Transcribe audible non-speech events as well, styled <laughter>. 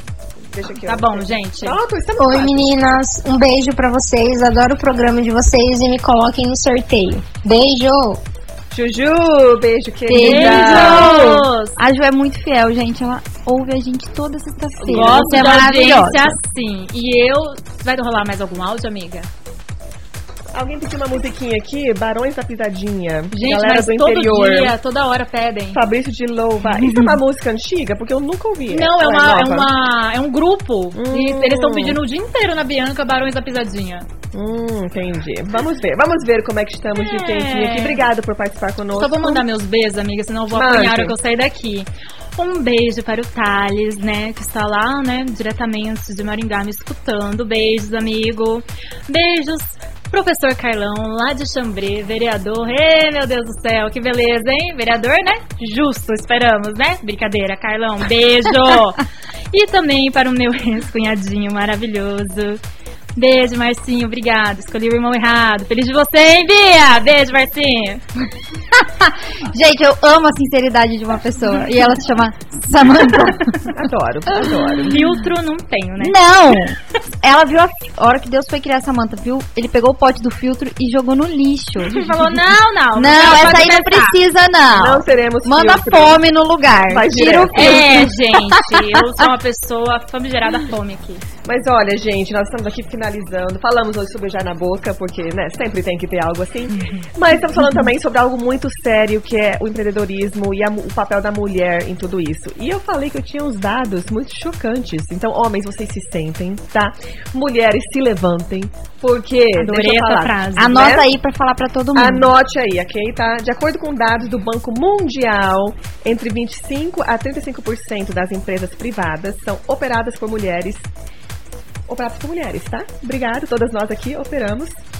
Deixa aqui. Tá ó. bom, gente. Pronto, estamos Oi, lá. meninas. Um beijo pra vocês. Adoro o programa de vocês e me coloquem no sorteio. Beijo! Juju, beijo, querida. Beijos! A Ju é muito fiel, gente. Ela ouve a gente toda sexta-feira. Gosto Você é da audiência maravilhosa. assim. E eu... Vai rolar mais algum áudio, amiga? Alguém pediu uma musiquinha aqui, Barões da Pisadinha. Gente, galera mas do todo interior. dia, toda hora É pedem. Fabrício de Louva. Isso é <laughs> uma música antiga? Porque eu nunca ouvi. Não, é Ou uma, é, nova? uma, é um grupo. E Hum. eles estão pedindo o dia inteiro na Bianca Barões da Pisadinha. Hum, entendi. Vamos ver. Vamos ver como é que estamos de É. tempinho aqui. Obrigada por participar conosco. Só vou mandar meus beijos, amiga, senão eu vou Mande. apanhar a hora que eu sair daqui. Um beijo para o Thales, né, que está lá, né, diretamente de Maringá me escutando. Beijos, amigo. Beijos, professor Carlão, lá de Xambrê, vereador. Ê, meu Deus do céu, que beleza, hein? Vereador, né? Justo, esperamos, né? Brincadeira, Carlão, beijo. e também para o meu ex-cunhadinho maravilhoso. Beijo, Marcinho, obrigado. Escolhi o irmão errado. Feliz de você, hein, Bia? Beijo, Marcinho. Gente, eu amo a sinceridade de uma pessoa. E ela se chama <laughs> Samantha. Adoro, Ah. adoro. Filtro não tenho, né? Não! Ela viu a a hora que Deus foi criar a Samantha, viu? Ele pegou o pote do filtro e jogou <laughs> no lixo. Ele falou, não, não. Não, você essa pode aí não pensar. precisa, não. Não teremos Manda filtro. fome no lugar. Vai Tira o direto. É, gente, eu <laughs> sou uma pessoa famigerada à fome aqui. né? Mas olha, gente, nós estamos aqui finalizando. Falamos hoje sobre beijar na boca, porque, né, sempre tem que ter algo assim. Uhum. Mas estamos falando também sobre algo muito sério, que é o empreendedorismo e a mu- o papel da mulher em tudo isso. E eu falei que eu tinha uns dados muito chocantes. Então, homens, vocês se sentem, tá? Mulheres, se levantem, porque... Adorei deixa eu essa falar. frase. Anota né? aí pra falar pra todo mundo. Anote aí, ok? Tá? De acordo com dados do Banco Mundial, entre 25 a 35% das empresas privadas são operadas por mulheres. Operadas por mulheres, tá? Obrigado, todas nós aqui operamos.